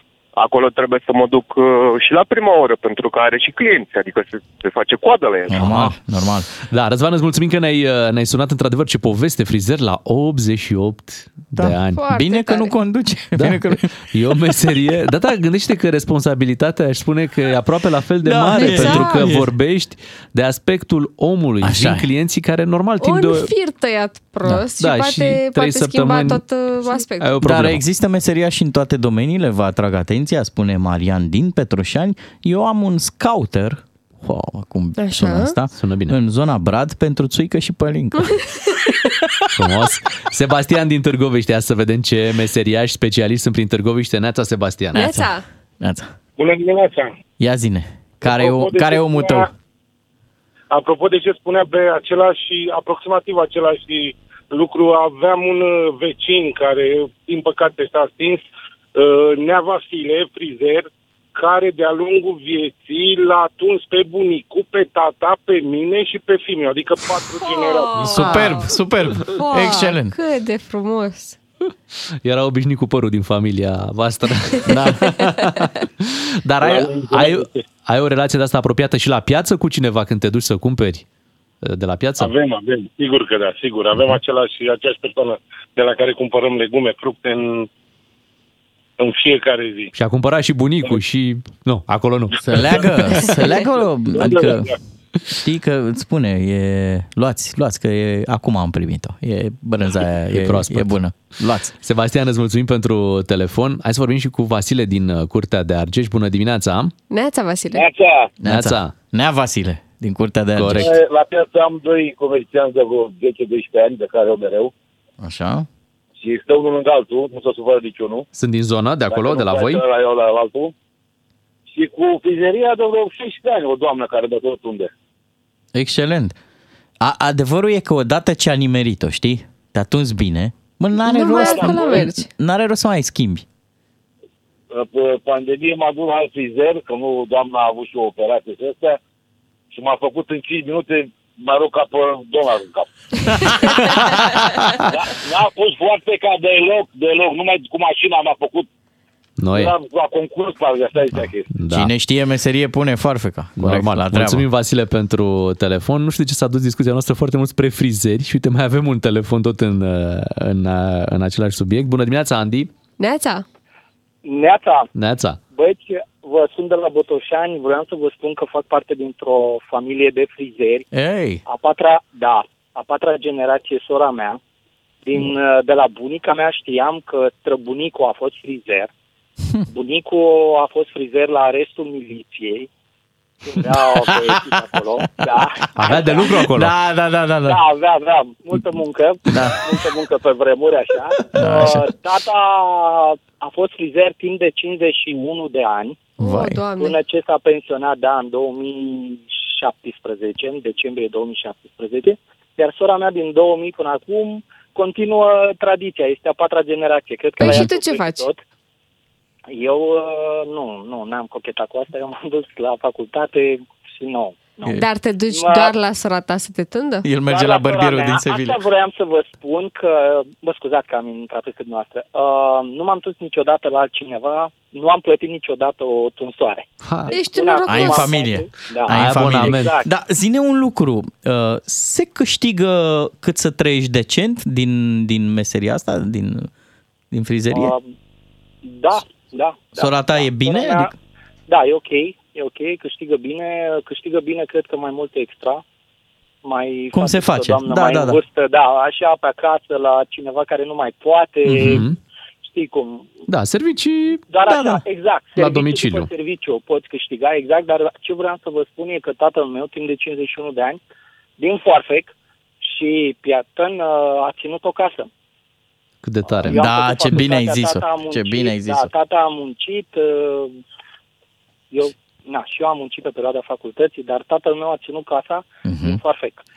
Acolo trebuie să mă duc uh, și la prima oră, pentru că are și clienți, adică se, se face coadă la el. Ah. Normal, normal. Da, Răzvan, îți mulțumim că ne-ai, uh, ne-ai sunat într-adevăr ce poveste frizer la 88 da, de ani. Foarte Bine că tare. nu conduce. Da. Bine că... E o meserie. Da, da, gândește că responsabilitatea aș spune că e aproape la fel de Da, mare, exact. pentru că E. vorbești de aspectul omului. Așa Vin Așa e. clienții care normal timp Un de... o- fir tăiat prost Da, și și poate, trei poate schimba săptămâni tot uh, aspectul. Dar există meseria și în toate domeniile, vă atrag atenția, spune Marian din Petroșani. Eu am un scouter, wow, acum Așa. sună asta, sună bine. în zona Brad pentru țuică și pălincă. Frumos. Sebastian din Târgoviște, ia să vedem ce meseriași specialiști sunt prin Târgoviște. Neața, Sebastian. Neața. Neața. Bună dimineața! Ia zine, care e, Apropo o, de care e ce omul spunea- tău? Apropo de ce spunea pe același, aproximativ același lucru, aveam un uh, vecin care, din păcate, s-a stins, uh, Nea Vasile, frizer, care de-a lungul vieții l-a tuns pe bunicul, pe tata, pe mine și pe fimiu, adică patru Ah. generații. Superb, superb, Wow, excelent. Cât de frumos! Era obișnuit cu părul din familia voastră. Da. Dar ai, ai, ai o relație de asta apropiată și la piață cu cineva când te duci să cumperi uh, de la piață? Da. Avem, avem, sigur că da, sigur. Mhm. Avem același, aceeași persoană de la care cumpărăm legume, fructe în, în fiecare zi. Și a cumpărat și bunicul și... Nu, acolo nu. Să leagă, să leagă, Da, da, adică... da. Știi că îți spune, e, luați, luați, că e, acum am primit-o. E brânza aia, e, E proaspăt. e bună. Luați. Sebastian, îți mulțumim pentru telefon. Hai să vorbim și cu Vasile din uh, Curtea de Argeș. Bună dimineața! Neața, Vasile! Neața! Neața! Nea Vasile, din Curtea de Argeș. Eh, La piață am doi comercianți de vreo 10-12 ani, de care au mereu, Așa. și stă unul lângă altul, nu s-a supărat niciunul. Sunt din zonă, de acolo, Dacă de la nu voi? place ăla, eu la altul. Și cu frizeria de vreo 16 ani, o doamnă care dă tot unde. Excelent. A, adevărul e că odată ce a nimerit-o, știi? Te atunci bine. Mă, n-are Nu mai rost. acolo mergi. N-are rost să mai schimbi. Pe Ă, pandemie m-a dus la alt frizer, că nu doamna a avut și o operație și astea, și m-a făcut în 5 minute, m-a rog ca pe dolar în cap. N-a- N-a fost foarte ca deloc, deloc, numai cu mașina m-a făcut Noi. Era la concurs, parcă asta este chestia. Da. Cine știe meserie pune farfeca. Corect, la Normal. treabă. Exact. Mulțumim, Vasile, pentru telefon. Nu știu de ce s-a dus discuția noastră foarte mult spre frizeri și uite, mai avem un telefon tot în, uh, în, uh, în același subiect. Bună dimineața, Andy! Neața! Neața, Neața! băieți, vă sunt de la Botoșani, vreau să vă spun că fac parte dintr-o familie de frizeri. Ei! A patra, da, a patra generație, sora mea, din, Mm. uh, de la bunica mea știam că străbunicul a fost frizer. Bunicul a fost frizer la restul miliției. Erau băieții pe acolo, da. Avea de lucru acolo. Da, da, da, da. da. Da, avea, avea multă muncă, da. multă muncă pe vremuri, așa. Da, așa. Uh, Tata a fost frizer timp de 51 de ani, Vai. până ce s-a pensionat, da, în 2017, în decembrie 2017, iar sora mea din 2000 până acum continuă tradiția, este a patra generație. Cred că Păi la și ea tu ce se vede faci? Tot. Eu uh, nu, nu, n-am cochetat cu asta, eu m-am dus la facultate și nu. nu. Dar te duci Mă- doar la sora ta să te tândă? El merge Doar la bărbierul sora din mea. Sevilla. Asta vroiam să vă spun că, mă scuzați că am intrat peste dumneavoastră, uh, nu m-am dus niciodată la altcineva, nu am plătit niciodată o tunsoare. Ha. Ești Până Ai în acum- familie. Da. Ai în familie. Exact. Dar zine un lucru. uh, Se câștigă cât să trăiești decent din, din meseria asta, din, din frizerie? Uh, Da, da. da. Sora ta e bine? Sora mea- Adică- Da, e ok, e ok, câștigă bine, câștigă bine, cred că mai multe extra. mai Cum se fatidică, face? Doamnă Da, mai da, în da. vârstă, da. așa pe acasă la cineva care nu mai poate, Mhm. știi cum. Da, servicii Dar Da, așa, da. exact. La serviciu domiciliu. După serviciu o poți câștiga, exact, dar ce vreau să vă spun e că tatăl meu, timp de 51 de ani, din Foarfec și Piatan, uh, a ținut o casă. cât de tare. Eu am făcut facultatea, tata a muncit, Da, tata a muncit, uh, eu, na, și eu am muncit pe perioada facultății, dar tatăl meu a ținut casa Mhm. uh-huh. în farfec.